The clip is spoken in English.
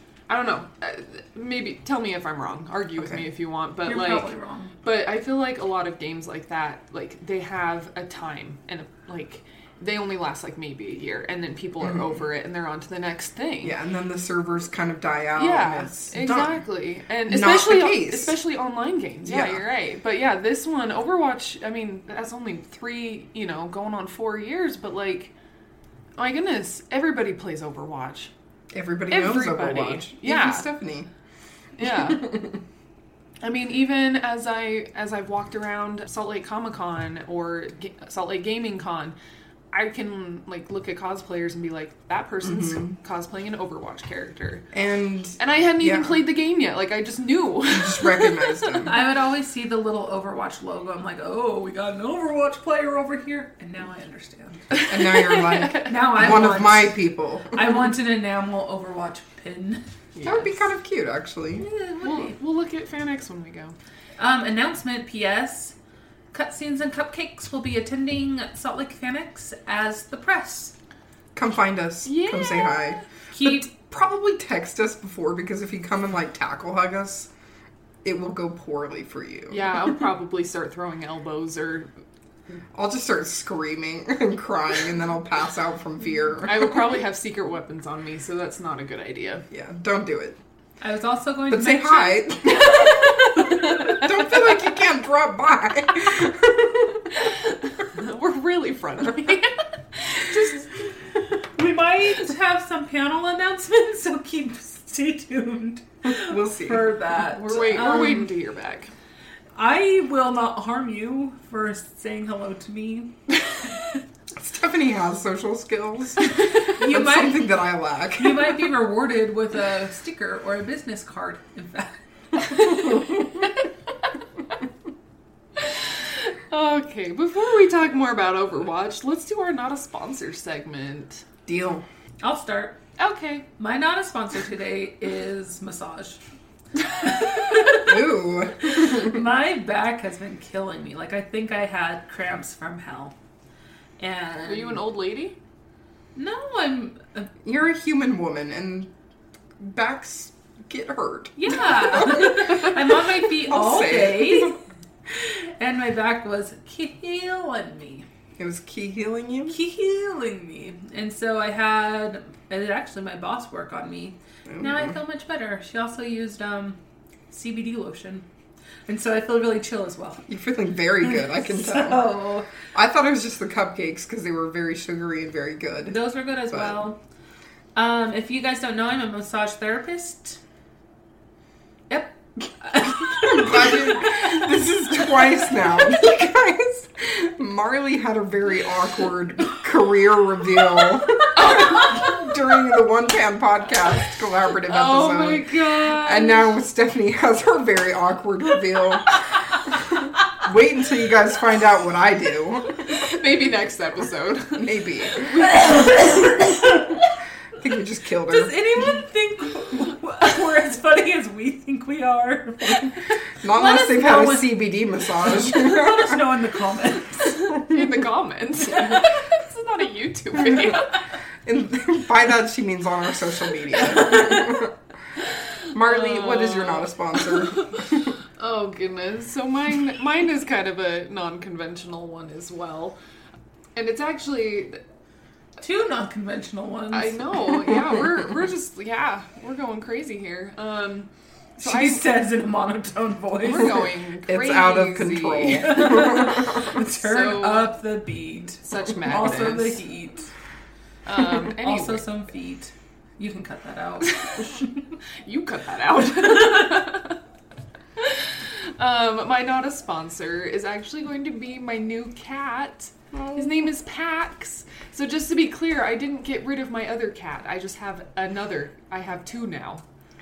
I don't know. uh, Maybe tell me if I'm wrong. Argue with Okay. me if you want. But You're like, probably wrong. But I feel like a lot of games like that, like they have a time and a, like they only last like maybe a year, and then people Mm-hmm. are over it and they're on to the next thing. Yeah, and then the servers kind of die out. Yeah, and Um, it's done. exactly, and Not especially the case. especially online games. Yeah, Yeah. you're right. But yeah, this one, Overwatch. I mean, that's only three, you know, going on four years. But like, my goodness, everybody plays Overwatch. Everybody, knows Everybody. Overwatch. Yeah. Even Stephanie. Yeah. I mean, even as I as I've walked around Salt Lake Comic Con or G- Salt Lake Gaming Con, I can like look at cosplayers and be like, that person's Mm-hmm. cosplaying an Overwatch character, And and I hadn't even Yeah. played the game yet. Like, I just knew. just recognized them. I would always see the little Overwatch logo. I'm like, oh, we got an Overwatch player over here. And now I understand. And now you're like, Now I one want, of my people. I want an enamel Overwatch pin. That would be kind of cute, actually. We'll, we'll look at FanX when we go. Um, announcement PS Cutscenes and Cupcakes will be attending Salt Lake Fanex as the press. Come find us. Come say hi. Keep But probably text us before because if you come and like tackle hug us, it will go poorly for you. Yeah, I'll probably start throwing elbows, or I'll just start screaming and crying and then I'll pass out from fear. I will probably have secret weapons on me, so that's not a good idea. yeah, don't do it. I was also going But to say mention- hi. don't feel like you can't drop by. We're really friendly. We might might have some panel announcements, so keep stay tuned We'll see. for that. We're waiting. Um, we're waiting to hear back. I will not harm you for saying hello to me. Stephanie has social skills. You That's might something that I lack. you might be rewarded with a sticker or a business card. In fact, Okay, before we talk more about Overwatch, let's do our not a sponsor segment. Deal. I'll start. Okay. My not a sponsor today is massage. Ooh. My back has been killing me. Like I think I had cramps from hell. And Are you an old lady? No, I'm. Uh, You're a human woman and backs get hurt. yeah, I'm on my feet I'll all say day, and my back was killing me, It was key healing you? killing me. And so I had. It did actually my boss work on me. Now Mm-hmm. I feel much better. She also used um, CBD lotion, and so I feel really chill as well. You're feeling very good, I can tell. So I thought it was just the cupcakes because they were very sugary and very good. those were good as Fun. well. Um, if you guys don't know, I'm a massage therapist. Yep. I'm glad you- this is twice now. You guys, Marley had a very awkward career reveal during the One Pan Podcast collaborative episode. Oh Uh, god. And now Stephanie has her very awkward reveal. Wait until you guys find out what I do. Maybe next episode. Maybe. I think we just killed Does her. anyone think we're as funny as we think we are? Not let unless us they've had know a when- CBD massage. Let us know in the comments. In the comments. this is not a YouTube video. and by that, she means on our social media. Marley, what is your not a sponsor? Oh goodness. So mine mine is kind of a non-conventional one as well. And it's actually Two non-conventional ones. I know. Yeah, we're we're just yeah, we're going crazy here. Um so She I says in a monotone voice. we're going crazy. It's out of control. Turn So- up the beat. Such madness. Also the heat. um, anyway, Also some feet. You can cut that out. you cut that out. um, my not a sponsor is actually going to be my new cat. His name is Pax. So just to be clear, I didn't get rid of my other cat. I just have another. I have two now.